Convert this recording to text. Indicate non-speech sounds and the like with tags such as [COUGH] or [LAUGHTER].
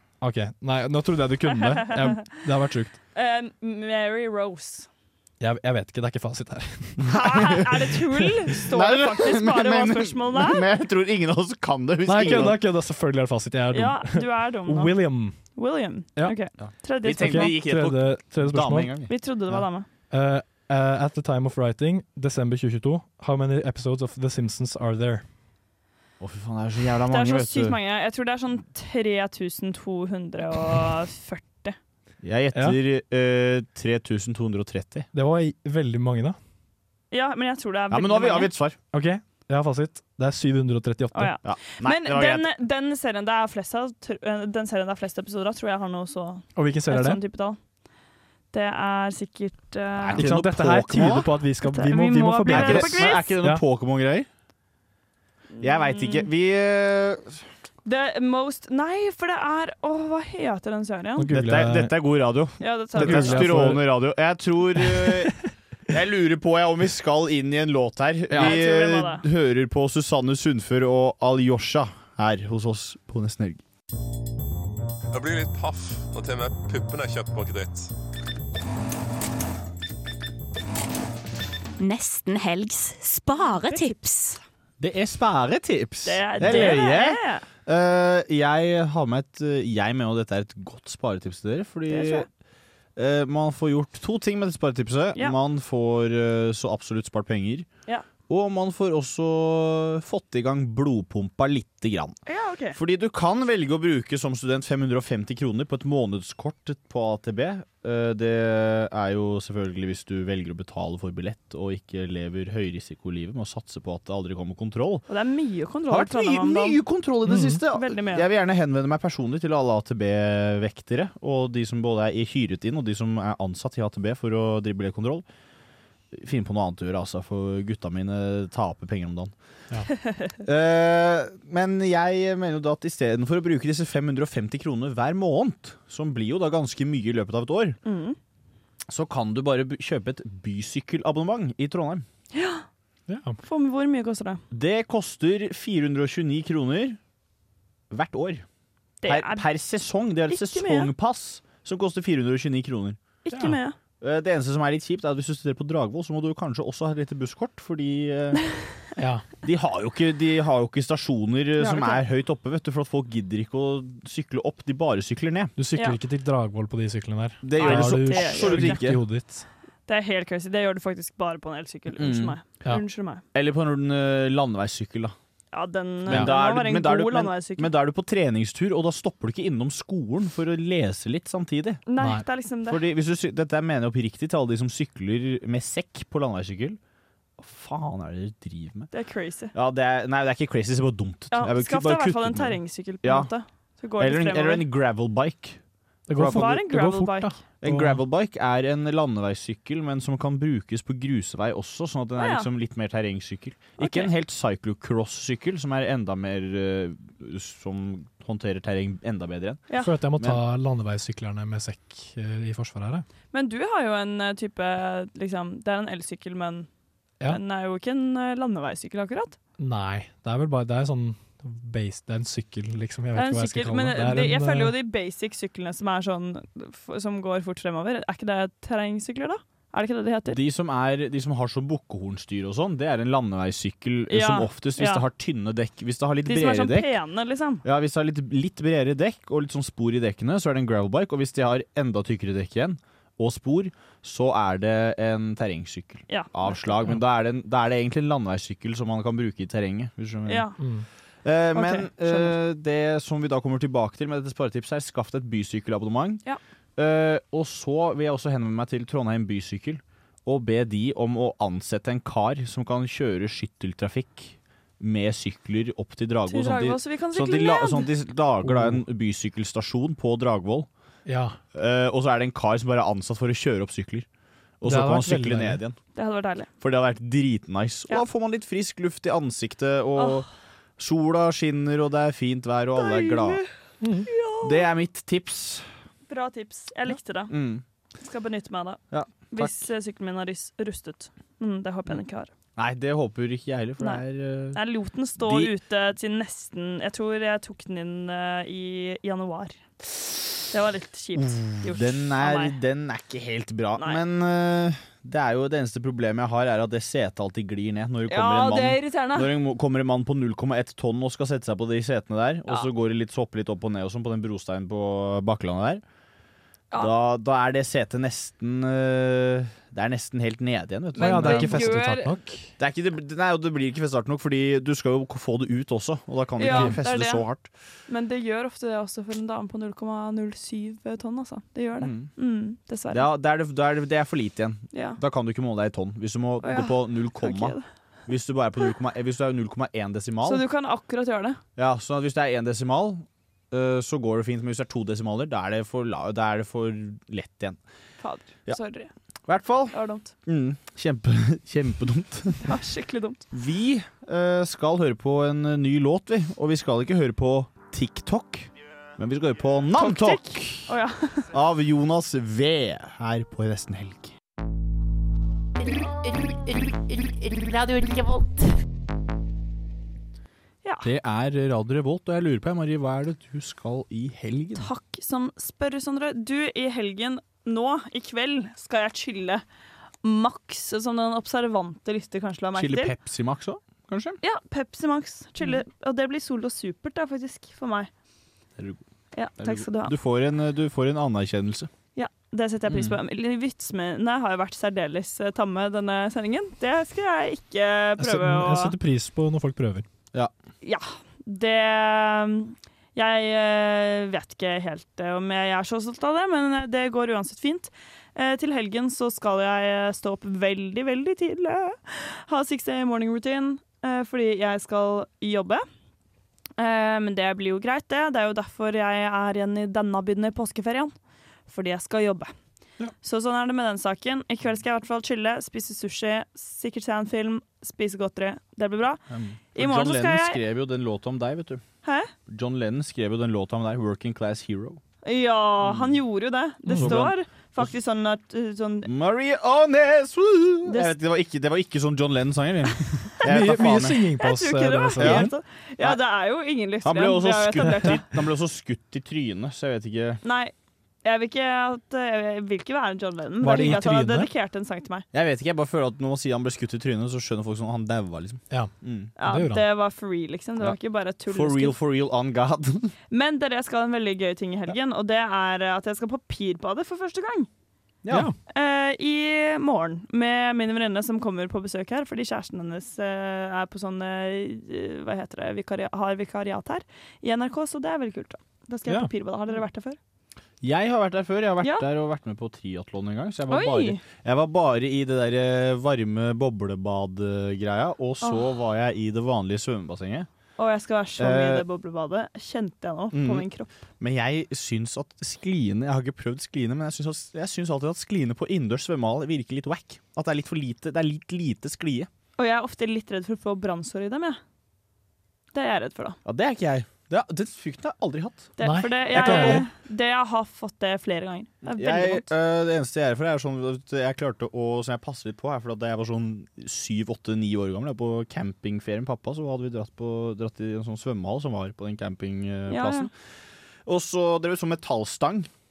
Ok, nei, nå trodde jeg du kunne det. Jeg, det har vært sjukt. Eh, Mary [LAUGHS] Rose. Jeg, jeg vet ikke, det er ikke fasit her. Hæ, er det tull? [LAUGHS] Står Nei, det faktisk bare hva men- spørsmålet Men, er? men jeg tror ingen av oss kan det. hvis Nei, ingen av- kødda, kødda. Selvfølgelig er det fasit. Jeg er Ja, dum. du er dum nå. William. William. Ja. Ok. Tredje Vi tenkte spørsmål. vi gikk rett på Tredje- tredje spørsmål. dame en gang, vi. Vi trodde det var dame. Uh, uh, at the time of writing, desember 2022, how many episodes of The Simpsons are there? Å, fy faen, det er så jævla Det er så sykt mange. Jeg tror det er sånn 3240. Jeg gjetter eh, 3230. Det var i- veldig mange, da. Ja, men jeg tror det er Ja, men veldig nå har vi mange. avgitt svar. Ok, jeg har fasit. Det er 738. Å, ja. Nei, det var men greit. den, den serien det er flest av, tr- eh, den serien det er flest episoder av, tror jeg har noe så Og hvilken serie et er det? sånn type tall. Det er sikkert eh, Ikke sant? Dette her tyder på at vi, skal, vi, må, vi må bli forbedre bedre oss. på quiz. Er ikke det noen Pokémon-greier? Jeg veit ikke. Vi eh, The most Nei, for det er Å, hva heter den serien? dette, er- dette er god radio. Ja, dette er Dette er god radio. strålende radio. Jeg tror eh, Jeg lurer på jeg, om vi skal inn i en låt her. Vi Jeg tror vi eh, må hører på Susanne Sundfør og Alyosha her hos oss på Nesten Helg. Jeg blir litt paff når til og med puppene er kjøpt på kreditt. Nesten helgs sparetips. Det er sparetips. Det er er det løye. det er. Eh, jeg har med et eh, Jeg mener dette er et godt sparetips til dere, fordi Det tror jeg. eh, man får gjort to ting med dette sparetipset. Ja. Man får eh, så absolutt spart penger. Ja. Og man får også fått i gang blodpumpa lite grann. Ja, ok. Fordi du kan velge å bruke som student 550 kroner på et månedskort på AtB. Eh, Det er jo selvfølgelig hvis du velger å betale for billett og ikke lever høyrisikolivet med å satse på at det aldri kommer kontroll. Og det er mye kontroll. Har vært i Trondheim om mye- dagen. mye kontroll i det siste. Veldig mye. Jeg vil gjerne henvende meg personlig til alle AtB-vektere, og de som både er hyret inn, og de som er ansatt i AtB for å drible kontroll. Finn på noe annet å gjøre, altså, for gutta mine taper penger om dagen. [LAUGHS] Eh, men jeg mener jo da at istedenfor å bruke disse 550 kronene hver måned, som blir jo da ganske mye i løpet av et år, Mm. så kan du bare b- kjøpe et bysykkelabonnement i Trondheim. Ja. For hvor mye koster det? Det koster 429 kroner hvert år. Det Per, er per sesong. Det er et ikke sesongpass som koster 429 kroner. Ikke mye. Eh, Det eneste som er litt kjipt, er at hvis du studerer på Dragvoll, så må du kanskje også ha et lite busskort, fordi eh, de, har jo ikke, de har jo ikke stasjoner eh, Det har som de ikke. er høyt oppe, vet du, for at folk gidder ikke å sykle opp, de bare sykler ned. Du sykler ikke til Dragvoll på de syklene der. Det gjør Da du har så du absolutt sjekk ikke. i hodet ditt. Det er helt crazy. Det gjør du faktisk bare på en elsykkel. Unnskyld Mm. meg. Ja. Unnskyld meg. Eller på en eh, landeveissykkel, da. Ja, den, Men den må da, er være du, en men, da er du, god men, landeveissykkel. men da er du på treningstur, og da stopper du ikke innom skolen for å lese litt samtidig. Nei, Nei. det er liksom det. Fordi hvis du, sy- dette mener jeg oppriktig til alle de som sykler med sekk på landeveissykkel. Hva faen er det dere driver med? Det er crazy. Ja, det er, nei, det er ikke crazy, det er bare dumt. Ja, Jeg vil Skaff bare deg i kutte hvert fall en den. terrengsykkel, på en Ja. måte. Så går Eller en, litt eller fremover. en gravelbike. Det går fort- Hva er en det går fort, gravelbike? En gravelbike er en landeveissykkel, men som kan brukes på grusvei også, sånn at den Ah, er ja. liksom litt mer terrengsykkel. Ok. Ikke en helt cyclocross-sykkel, som er enda mer eh, som håndterer terreng enda bedre enn. Ja. Føler at jeg må ta Men- landeveissyklerne med sekk eh, i forsvaret her. jeg. Men du har jo en eh, type liksom, Det er en elsykkel, men Ja. den er jo ikke en eh, landeveissykkel, akkurat. Nei, det er vel bare Det er sånn base, Det er en sykkel, liksom. Jeg Det er vet en ikke hva jeg sykkel, skal men kalle det. eh, de, det. jeg eh, føler jo de basic syklene som, er sånn, f som går fort fremover, er ikke det terrengsykler, da? Er det ikke det de heter? De som, er, de som har sånn bukkehornstyr og sånn, det er en landeveissykkel eh, Ja, som oftest, hvis ja. det har tynne dekk, hvis det har litt De som er bredere sånn dekk pene, liksom. ja, Hvis det har litt, litt bredere dekk og litt sånn spor i dekkene, så er det en gravelbike. Og hvis de har enda tykkere dekk igjen, og spor, så er det en terrengsykkel Ja. av slag. Men da er, det en, da er det egentlig en landeveissykkel som man kan bruke i terrenget. Hvis du skjønner. Ja. Eh, Ok, men skjønner. eh, det som vi da kommer tilbake til med dette sparetipset, er skaff deg et bysykkelabonnement. Ja. Eh, og så vil jeg også henvende meg til Trondheim Bysykkel og be de om å ansette en kar som kan kjøre skytteltrafikk med sykler opp til Dragvoll. Til sånn at de- Dragvoll, så vi kan sånn at sykle de la- ned. Sånn at de lager da en bysykkelstasjon på Dragvoll, Ja. Eh, og så er det en kar som bare er ansatt for å kjøre opp sykler. Og så Det hadde kan han vært veldig sykle ned deilig. igjen. Det hadde vært deilig. For det hadde vært dritnice. Og da får man litt frisk luft i ansiktet, og sola skinner, og det er fint vær, og alle er glade. Det er mitt tips. Bra tips. Jeg likte det. Mm. Skal benytte meg av det. Ja, takk. Hvis eh, sykkelen min er rys- rustet. Mm, det håper jeg den ikke har. Nei, det håper ikke jeg heller, for Nei. det er eh, Jeg lot den stå De- ute til nesten Jeg tror jeg tok den inn eh, i januar. Det var litt kjipt gjort den av er, meg. den er ikke helt bra, men eh, det er jo det eneste problemet jeg har, er at det setet alltid glir ned når det Ja, kommer en mann. det er irriterende. [LAUGHS] Når det mo- kommer en mann på 0,1 tonn og skal sette seg på de setene der, og Ja. så går det litt sopp litt opp og ned og sånn på den brosteinen på Bakkelandet der, Ja. da, da er det setet nesten eh, Det er nesten helt nede igjen, vet du. Men Ja, det er det ikke festet gjør- hardt nok. Det, er ikke, det, bl- nei, og det blir ikke festet hardt nok, fordi du skal jo få det ut også, og da kan du Ja, det er ikke feste det det. så hardt. Men det gjør ofte det også for en dame på 0,07 tonn, altså. Det gjør det. Mm. Mm, dessverre. Ja, det er, det, da er det, det er for lite igjen. Ja. Da kan du ikke måle deg i tonn. Hvis du må Å, ja. gå på 0, komma. Ok. hvis du bare er på 0,1 hvis du er 0,1 desimal Så du kan akkurat gjøre det. ja, sånn at Hvis det er 1 desimal, øh, så går det fint. Men hvis det er to desimaler, da er det for, la- da er det for lett igjen. Fader. Ja. Sorry. I hvert fall. Det var dumt. Mm, kjempe, [LAUGHS] kjempedumt. Det var skikkelig dumt. Vi øh, skal høre på en øh, ny låt, vi. Og vi skal ikke høre på TikTok, men vi skal høre på Namtok Å ja. [LAUGHS] av Jonas V her på Nesten Helg. Radio Revolt. Det er Radio Revolt, og jeg lurer på, Marie, hva er det du skal i helgen? Takk som spør, Sondre. Du, i helgen nå, i kveld, skal jeg chille Max, som den observante lytter kanskje la merke Chille til. Pepsi Max òg, kanskje? Ja, Pepsi Max. Chille. Og det blir Solo Supert, da, faktisk, for meg. Der er du god. Ja, Der er takk god. skal du ha. Du får en, eh, du får en anerkjennelse. Ja, Det setter jeg pris på. Mm. Litt Vitsene har jo vært særdeles eh, tamme denne sendingen. Det skal jeg ikke Jeg prøve setter, jeg å setter pris på når folk prøver. Ja. Ja, det Jeg eh, vet ikke helt eh, om jeg er så stolt av det, men eh, det går uansett fint. Eh, Til helgen så skal jeg eh, stå opp veldig, veldig tidlig. Ha 6A morning routine eh, fordi jeg skal jobbe. Eh, Men det blir jo greit, det. Det er jo derfor jeg er igjen i denne byen i påskeferien. Fordi jeg skal jobbe. Så sånn er det med den saken. I kveld skal jeg i hvert fall chille, spise sushi, sikkert se en film, spise godteri. Det blir bra. I morgen Um, så John Lennon skal jeg skrev jo den låta om deg, vet du. Hæ? John Lennon skrev jo den låta om deg, 'Working Class Hero'. Ja, han gjorde jo det. Det Mm. står faktisk sånn at uh, sånn Marie Aanes! woo! Det- Jeg vet, det, var ikke, det var ikke sånn John Lennon-sang, eller? Mye- mye synging på Jeg oss, tror ikke det eh, var denne helt Ja. sånn. Ja, det er jo ingen lyst Han ble, også skutt i, det. han ble også skutt i trynet, så jeg vet ikke Nei, jeg vil ikke, at, eh, jeg vil ikke være John Lennon. Var men det i hyggelig at han har trynet? dedikert en sang til meg. Jeg vet ikke, jeg bare føler at når man sier han ble skutt i trynet, så skjønner folk sånn han daua, liksom. Mm. Ja, det, var for real, liksom. Det Ja. var ikke bare tull. For real, for real, on God. [LAUGHS] Men dere jeg skal ha en veldig gøy ting i helgen, og det er eh, at jeg skal papirbade for første gang. Ja. Eh, I morgen med min venninne som kommer på besøk her, fordi kjæresten hennes eh, er på sånn eh, Hva heter det, vikaria, har vikariat her i NRK, så det er veldig kult. Da, da skal jeg Ja. papirbade. Har dere vært der før? Jeg har vært der før. Jeg har vært Ja. der og vært med på triatlon en gang. Så jeg var, Oi! bare, jeg var bare i det der eh, varme boblebad-greia, og så Åh. var jeg i det vanlige svømmebassenget. Og jeg skal være så mye i Eh, det boblebadet. Kjente jeg nå mm. på min kropp. Men jeg syns at skliene Jeg har ikke prøvd skliene, men jeg syns, at, jeg syns alltid at skliene på innendørs svømmehall virker litt wack. At det er litt for lite, det er litt lite sklie. Og jeg er ofte litt redd for å få brannsår i dem, jeg. Det er jeg redd for, da. Ja, det er ikke jeg. Det, er- den frykten har jeg aldri hatt. Det, for det, jeg, det jeg har fått det flere ganger. Det er veldig Jeg, vondt. øh, det eneste jeg er for, er sånn at jeg klarte å Som jeg passer litt på, er for at da jeg var sånn syv, åtte, ni år gammel, da, på campingferie med pappa, så hadde vi dratt, på, dratt i en sånn svømmehall som var på den Ja, ja. campingplassen. Og så drev vi sånn metallstang.